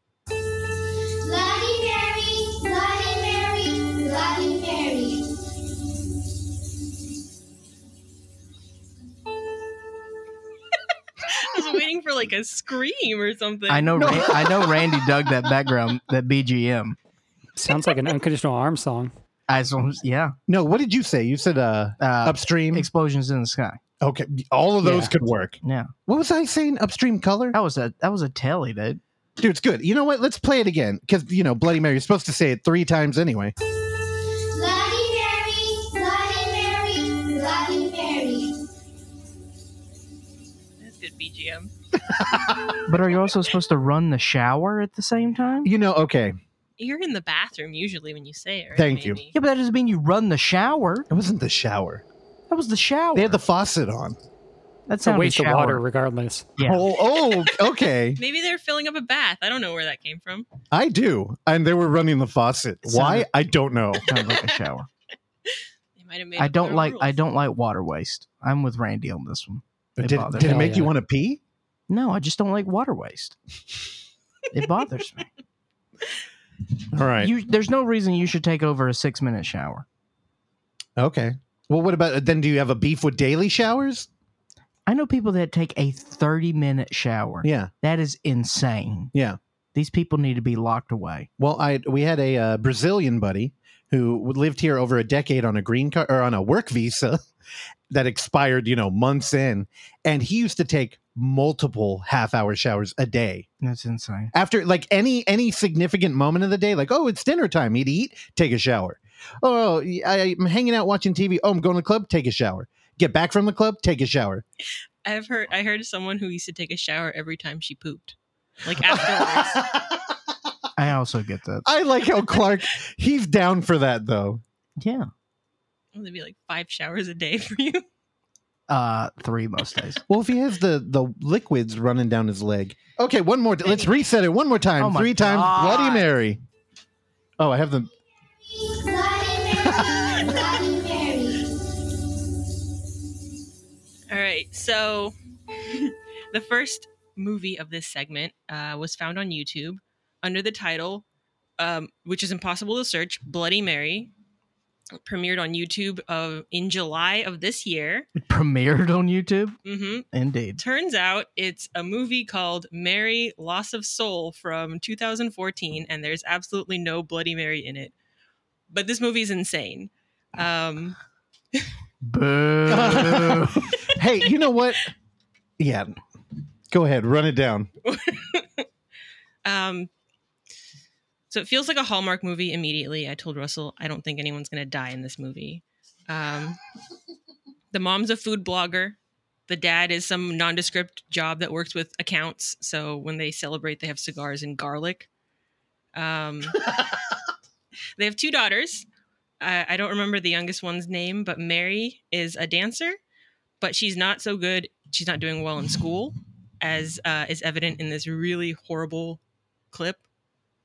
Bloody Mary, Bloody Mary, Bloody Mary. I was waiting for like a scream or something. I know. Ra- I know. Randy dug that background, that BGM. Sounds like an unconditional arms song. I s- yeah. No, what did you say? You said uh Uh, upstream. explosions in the sky. okay. All of those Yeah. could work. Yeah, Oh, What was I saying? Upstream color? that was a that was a telly, dude. Dude, it's good. You know what? Let's play it again cuz you know, Bloody Mary you're supposed to say it 3 times anyway. Bloody Mary, Bloody Mary, Bloody Mary. That's good BGM. But are you also supposed to run the shower at the same time? You know, okay. You're in the bathroom usually when you say it. Right? Thank you. Maybe. Yeah, but that doesn't mean you run the shower. It wasn't the shower. That was the shower. They had the faucet on. that It's a sounded waste shower. of water, regardless. Yeah. Oh, oh, okay. Maybe they're filling up a bath. I don't know where that came from. I do. And they were running the faucet. It Why? sounded- I don't know. Sounded like a shower. They might have made. I up don't their like rules. I don't like water waste. I'm with Randy on this one. It Did, did bothers it me. make you Yeah. want to pee? No, I just don't like water waste. It bothers me. All right. You, there's no reason you should take over a six minute shower. okay. Well, what about then? Do you have a beef with daily showers? I know people that take a 30 minute shower. Yeah. That is insane. Yeah. These people need to be locked away. Well, I we had a uh, Brazilian buddy who lived here over a decade on a green card or on a work visa that expired, you know, months in, and he used to take multiple half-hour showers a day. That's insane. after like any any significant moment of the day like oh it's dinner time he'd eat take a shower oh I, i'm hanging out watching tv oh i'm going to the club take a shower get back from the club take a shower I've heard. I heard someone who used to take a shower every time she pooped. Like afterwards. I also get that. i like how clark he's down for that though Yeah. It'd be like five showers a day for you. Uh, three most days. well if he has the the liquids running down his leg okay one more let's reset it one more time Oh Three my times God. bloody mary oh i have the Bloody Mary, Bloody Mary. All right. So the first movie of this segment uh, was found on YouTube under the title, um, which is impossible to search, Bloody Mary. It premiered on YouTube uh, in July of this year. It premiered on YouTube. hmm Indeed. Turns out it's a movie called Mary Loss of Soul from 2014, and there's absolutely no Bloody Mary in it. But this movie's insane. Um, Boo. hey you know what yeah go ahead run it down Um, so it feels like a Hallmark movie immediately. I told Russell, I don't think anyone's going to die in this movie. Um, the mom's a food blogger. The dad is some nondescript job that works with accounts. So when they celebrate, they have cigars and garlic. Um, they have two daughters. I, I don't remember the youngest one's name, but Mary is a dancer, but she's not so good. She's not doing well in school, as uh, is evident in this really horrible clip.